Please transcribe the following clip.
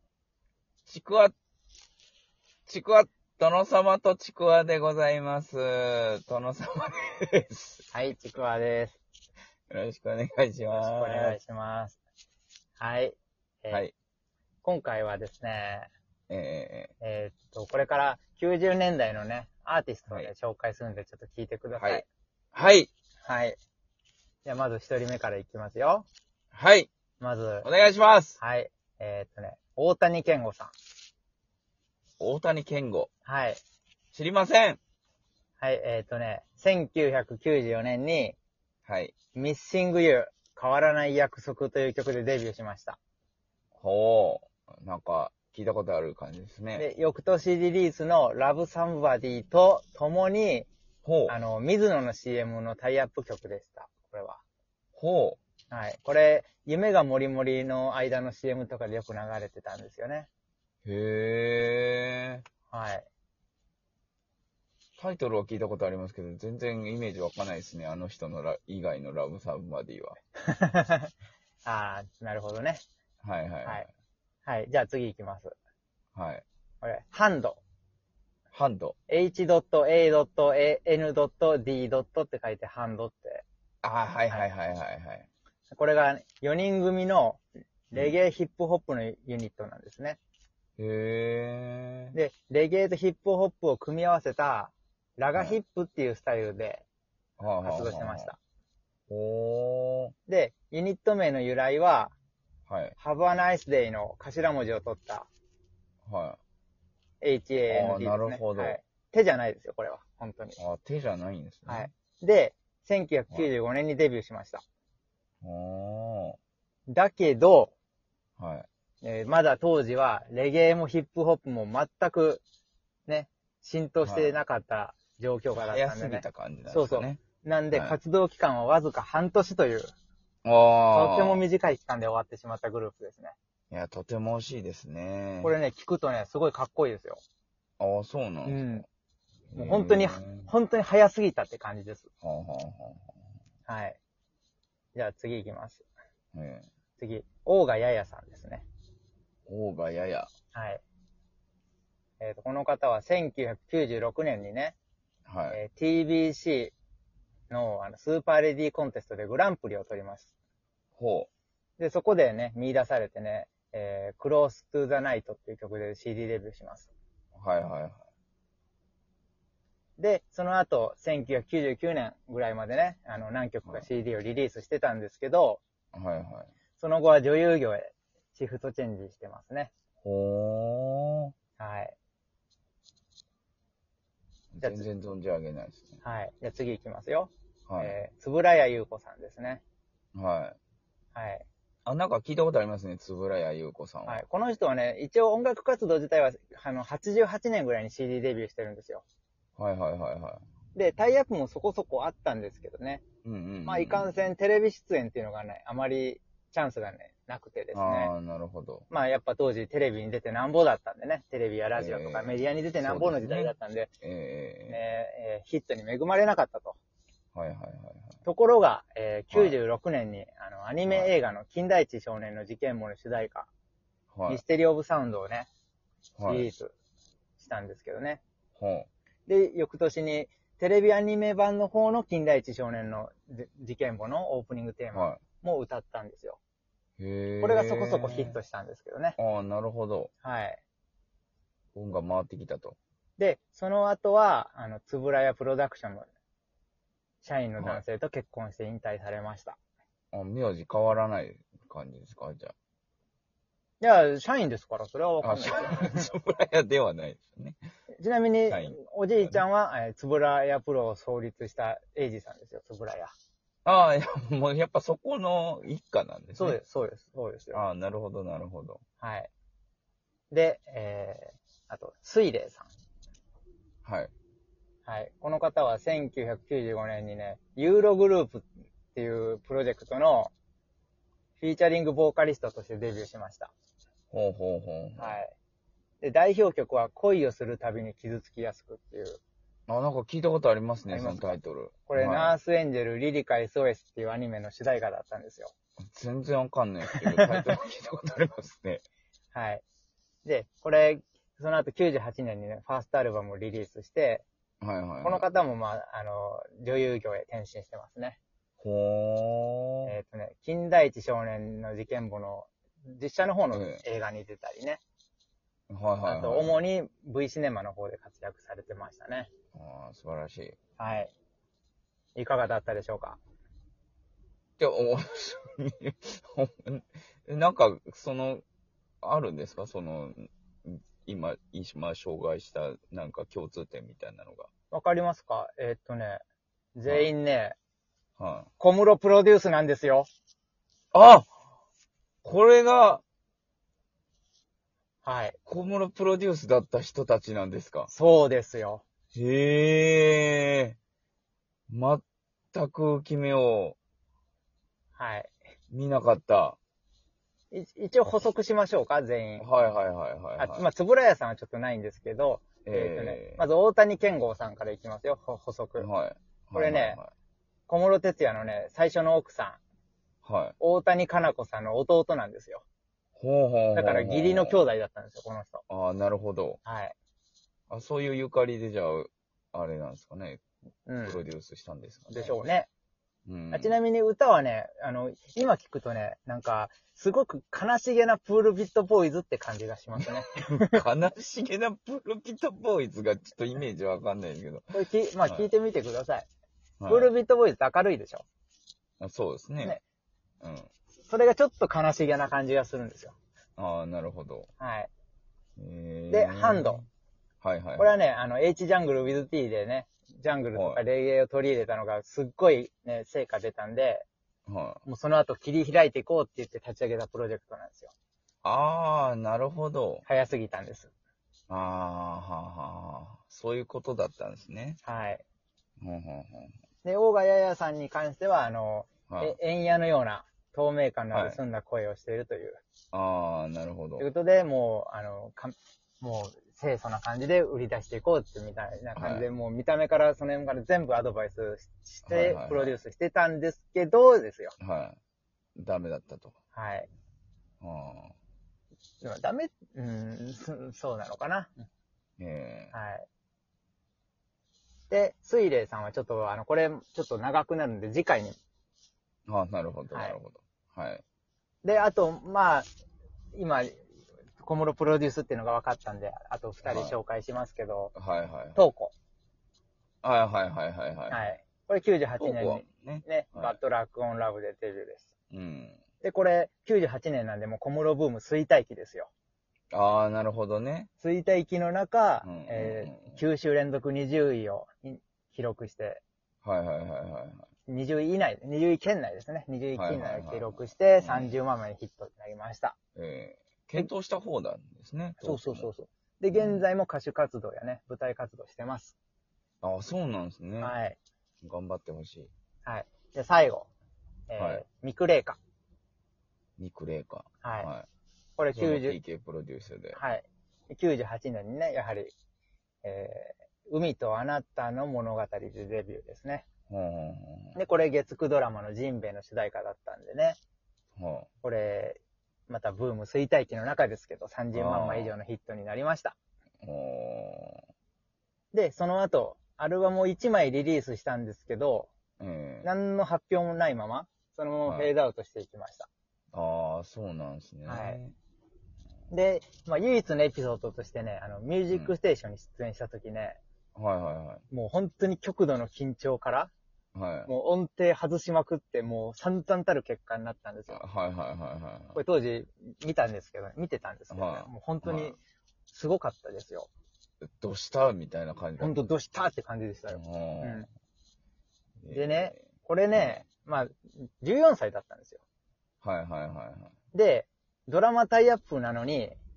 ちくわ、ちくわ、殿様とちくわでございます。殿様です。はい、ちくわです。よろしくお願いしよろましす。くお願いします。はい。えーはい。今回はですね、ええーっと、これから90年代のね、アーティストをねはい紹介するんで、ちょっと聞いてくーださはいい。。はい。はい。じゃあ、まず一人目からいきますよ。はい。まずお、願いします。はい。えーっとね、大谷健吾さん。大谷健吾。はい。知りません。はい、えーっとね、1994年に、はい。ミッシングユー、変わらない約束という曲でデビューしました。ほう。なんか、聞いたことある感じですね。で、翌年リリースのラブサンバディと共に、ほう。あの、水野の CM のタイアップ曲でした。これは。ほはい。これ、夢がもりもりの間の CM とかでよく流れてたんですよね。う。へー。はい。 タイトルは聞いたことありますけど、全然イメージわかんないですね。あの人のラ以外のラブサブマディは。あー、なるほどね。はいはい。はい。はい。じゃあ次行きます。はい。これ、ハンド。ハンド。 h.a.n.d. って書いてハンドって。ああ、はいはいはいはいはい。これが4人組のレゲエヒップホップのユニットなんですね。へえ。で、レゲエとヒップホップを組み合わせた、ラガヒップっていうスタイルではあはあはあ活動してました。。おー。で、ユニット名の由来は、はい。 Have a nice day の頭文字を取ったは HAND です、ね。あーなるほどはい。手じゃないですよ、これは。本当に。い。あ、手じゃないんですね。はい。。で、1995年にデビューしました。おだけど、ー。はい。えーまだ当時は、レゲエもヒップホップも全く、ね、浸透してなかった状況下だっ早たんですねぎ。た感じなんですかね。なんで、はい活動期間はわずか半年という、あとあ。ても短い期間で終わってしまったグループですね。いや、とても惜しいですね。これね、聞くとね、すごいかっこいいですよ。ああ、そうなんうですん。か。もう本当にへーは本当に早すぎたって感じです。あははい。じゃあ次行きます。あはあ。ええ。次、大賀ややさんですね。王がやや。はい。えっ、と、この方は1996年にね、はい。えー TBC のあのスーパーレディーコンテストでグランプリを取ります。ほで、そこでね、見出されてね、えー、Close to the Night っていう曲で CD デビューします。う。はいはいはい。で、その後、1999年ぐらいまでね、あの、何曲はかい CD をリリースしてたんですけど、はいはい。その後は女優業へシフトチェンジしてますね。ほー。はい。じゃあ全然存じ上げないですね。はい。じゃあ次行きますよ。はい。えー、つぶらやゆうこさんですね。はい。はい。あ、なんか聞いたことありますね、つぶらやゆうこさんは。はい。この人はね、一応音楽活動自体は、あの、88年ぐらいに CD デビューしてるんですよ。はいはいはいはで、タイアップもそこそこあったんですけどね。い。うんうん、うん。まあ、いかんせんテレビ出演っていうのがね、あまりチャンスがね、なくてですねあ。あ、なるほど。まあやっぱ当時テレビに出てなんぼだったんでね、テレビやラジオとえかーメディアに出てなんぼの時代だったんで、えねええーヒットに恵まれなかったと。はいはいはいはい。ところが、えー96年に、あの、アニメ映画の金田一少年の事件簿の主題歌、はいミス。テリー・オブ・サウンドをね、はリリいー。スしたんですけどね。ほで、翌年に、テレビアニメ版の方の金田一少年のじ事件簿のオープニングテーう。マはも歌ったんですよ。い。へえ。これがそこそこヒットしたんですけどね。ああ、なるほど。はい。運が回ってきたと。で、その後は、あの、つぶらやプロダクションの社員の男性と結婚して引退されました。あ、名字変わらない感じですかじゃいや、社員ですから、それはわあ。かあ、んないそですそよ。こらやではないですね。 ちなみに社員、おじいちゃんは、えーつぶらやプロを創立したエイジさんですよ、つぶらや。ああ、いやもうやっぱそこの一家なんですね。。そうですす、そうです、そうですよ。ああ、なるほど、なるほど。はい。で、えー、あと、水霊さん。はい。はい。この方は1995年にね、ユーログループっていうプロジェクトのフィーチャリングボーカリストとしてデビューしました。ほうほうほう。はい。で、代表曲は恋をするたびに傷つきやすくっていうあ、なんか聞いたことありますあね、りそますのかタイトル。これ、ナはいースエンジェル、リリカ SOS っていうアニメの主題歌だったんですよ。全然わかんないですけ ど、タイトル聞いたことありますね。はい。で、これ、その後98年にね、ファーストアルバムをリリースして、はいはい、はい。この方もまあ、あの、女優業へ転身してますね。ほー。えっ、とね、金田一少年の事件簿の実写の方のえ映画に出たりね。はいはい、はい。あと、主に V シネマの方で活躍されてましたね。あー素晴らしい。いはい。いかがだったでしょうかや、お なんか、その、あるんですかその、今、今、障害した、なんか共通点みたいなのが。わかりますかえーっとね、全員ね、はい、小室プロデュースなんですよ。あこれが、はい。小室プロデュースだった人たちなんですかそうですよ。へえ。ー。全く決めをはい。見なかった。い一応補足しましょうか、全員。はいはいはいはい、はい。あまあ、つぶらやさんはちょっとないんですけど、えーとねえ、まず大谷健吾さんからいきますよ、ほ補ー足。はい。これねはいは小室哲也のね、最初の奥さん、いはい。はい。大谷かな子さんの弟なんですよ。ほうほうほうほうだから義理の兄弟だったんですよ、この人。ああ、なるほど。はい。あそういうゆかりで、じゃあ、あれなんですかね。うプロん。デュースしたんですかね。でしょうね。う。ん。あちなみに歌はね、あの、今聞くとね、なんか、すごく悲しげなプールビットボーイズって感じがしま すね。悲しげなプロピタボーイズがちょっとイメージわかんないですけど。これき、まあはい聞いてみてください。はいプールビットボーイズって明るいでしょ。あそうですね。ねうん。それがちょっと悲しげな感じがするんですよ。ああ、なるほど。はい。ででハンド。はいはい。これはね、あの、H ジャングル with T でね、ジャングルとはかいレゲエを取り入れたのがすっごいね、成果出たんで、はい、もうその後切り開いていこうって言って立ち上げたプロジェクトなんですよ。ああ、なるほど。早すぎたんです。ああ、はあはあ。そういうことだったんですね。はい。ほんほんで、大賀ややさんに関しては、あの、ほんはいえ、円矢のような透明感のあはるい澄んだ声をしているという。ああ、なるほどとい。うことで、もう、あの、かもう、清楚な感じで売り出していこうってみたいな感じで、はもう見た目からその辺から全部アドバイスしして、はいはいはいプロデュースしてたんですけど、ですよ。はい。ダメだったと。はい。ああ。でもダメ、うん、 そそうなのかな。ええはい。で、水霊さんはちょっと、あの、これ、ちょっと長くなるんで、次回に。ああ、なるほど、はいなるほど。はい。で、あと、まあ、今、小室プロデュースっていうのが分かったんで、あと二人紹介しますけど、はいはい。トーコ。はいはいはいはいはい。はい。これ98僕年はにね。ね、はいバッドラックオンラブでデビューです。うん。で、これ98年なんでもう小室ブーム衰退期ですよ。ああ、なるほどね。衰退期の中、うんうんうんえー、9週連続20位をい記録して、はいはいはいはいはい。 20位以内、20位圏内ですね。20位はい圏はいはい内はいを記録してうん30万枚ヒットになりました。ええ検討した方なんですね。。そうそうそううそう。で、現在も歌手活動やね、舞台活動してます。ああ、そうなんですね。はい。頑張ってほしい。はい。で、最後。えーはいミクレイカ。ニクレーカー。はい。はい。これその90、 PK プロデュースで。はい。98年にね、やはり、えー海とあなたの物語でデビューですね。ほうほうで、これ月9ドラマのジンベエの主題歌だったんでね。ほうほこれ、またブーム衰退期の中ですけど、30万枚以上のヒットになりました。う。ほで、その後、アルバムを1枚リリースしたんですけど、う。ええ何の発表もないまま、そのままフェードアウトしていきました。ああ、そうなんですね。はいで、まあ、唯一のエピソードとしてね、あの、ミュージックステーションに出演した時ね、はいはもう本当に極度の緊張から、いはい。はい。もう音程外しまくって、もう散々たる結果になったんですよ。はいはいはいはい。これ当時見たんですけど、ね、見てたんですけど、ねはいもう本当はにいすごかったですよ。どうしたみたいな感じだ本った当どうしたって感じでしたよ。ううんん。でね。これね、まあ、14歳だったんですよ。はいはいはいはい。で、ドラマタイアップなのに、